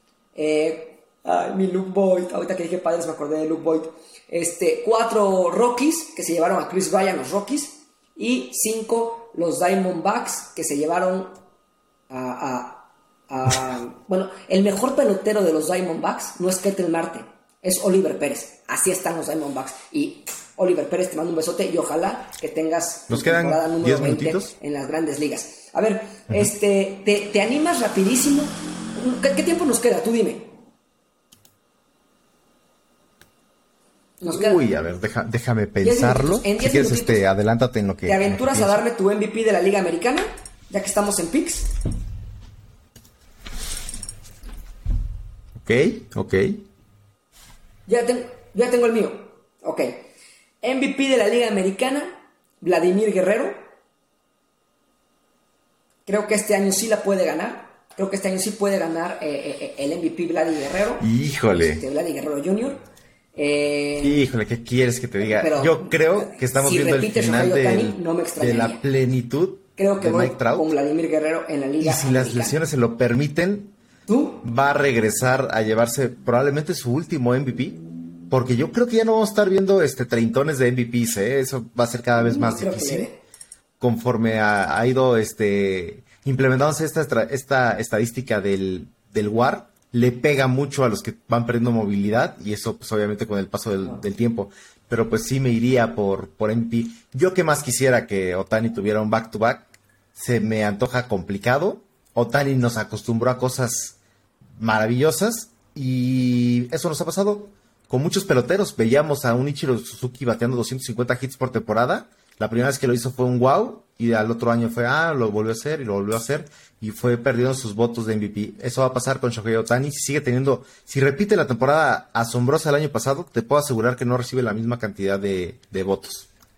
Eh, ay, mi Luke Boyd. Ahorita que dije padres me acordé de Luke Boyd. Este, cuatro Rockies que se llevaron a Chris Bryan, los Rockies. Y cinco los Diamondbacks que se llevaron a, bueno, el mejor pelotero de los Diamondbacks no es Ketel Marte, es Oliver Pérez. Así están los Diamondbacks. Y Oliver Pérez, te mando un besote y ojalá que tengas Nos quedan temporada número 20 en las grandes ligas. A ver, este, te, animas rapidísimo? ¿Qué, tiempo nos queda? Tú dime. Uy, a ver, déjame pensarlo. si quieres, este, adelántate en lo que. ¿Te aventuras a darme tu MVP de la Liga Americana? Ya que estamos en PIX. Ok, ok. Ya, ya tengo el mío. Ok. MVP de la Liga Americana, Vladimir Guerrero. Creo que este año sí la puede ganar. Creo que este año sí puede ganar eh, eh, el MVP Vladimir Guerrero. Híjole. Este, Vladimir Guerrero Jr. Eh, Híjole, ¿qué quieres que te diga? Yo creo que estamos viendo el final de, la plenitud creo que de Mike Trout. con Vladimir Guerrero en la liga. Y si las lesiones se lo permiten, ¿Tú? va a regresar a llevarse probablemente su último MVP. Porque yo creo que ya no vamos a estar viendo este treintones de MVPs, ¿eh? eso va a ser cada vez más difícil. Conforme ha, ido este implementándose esta, esta estadística del, del WAR, le pega mucho a los que van perdiendo movilidad y eso pues obviamente con el paso del, tiempo. Pero pues sí me iría por, por MVP. Yo que más quisiera que Otani tuviera un back to -back, se me antoja complicado Otani nos acostumbró a cosas maravillosas y eso nos ha pasado con muchos peloteros. Veíamos a un Ichiro Suzuki bateando 250 hits por temporada. La primera vez que lo hizo fue un wow y al otro año fue, ah, lo volvió a hacer y lo volvió a hacer y fue perdiendo sus votos de MVP. Eso va a pasar con Shohei Otani si sigue teniendo, si repite la temporada asombrosa del año pasado, te puedo asegurar que no recibe la misma cantidad de, de votos.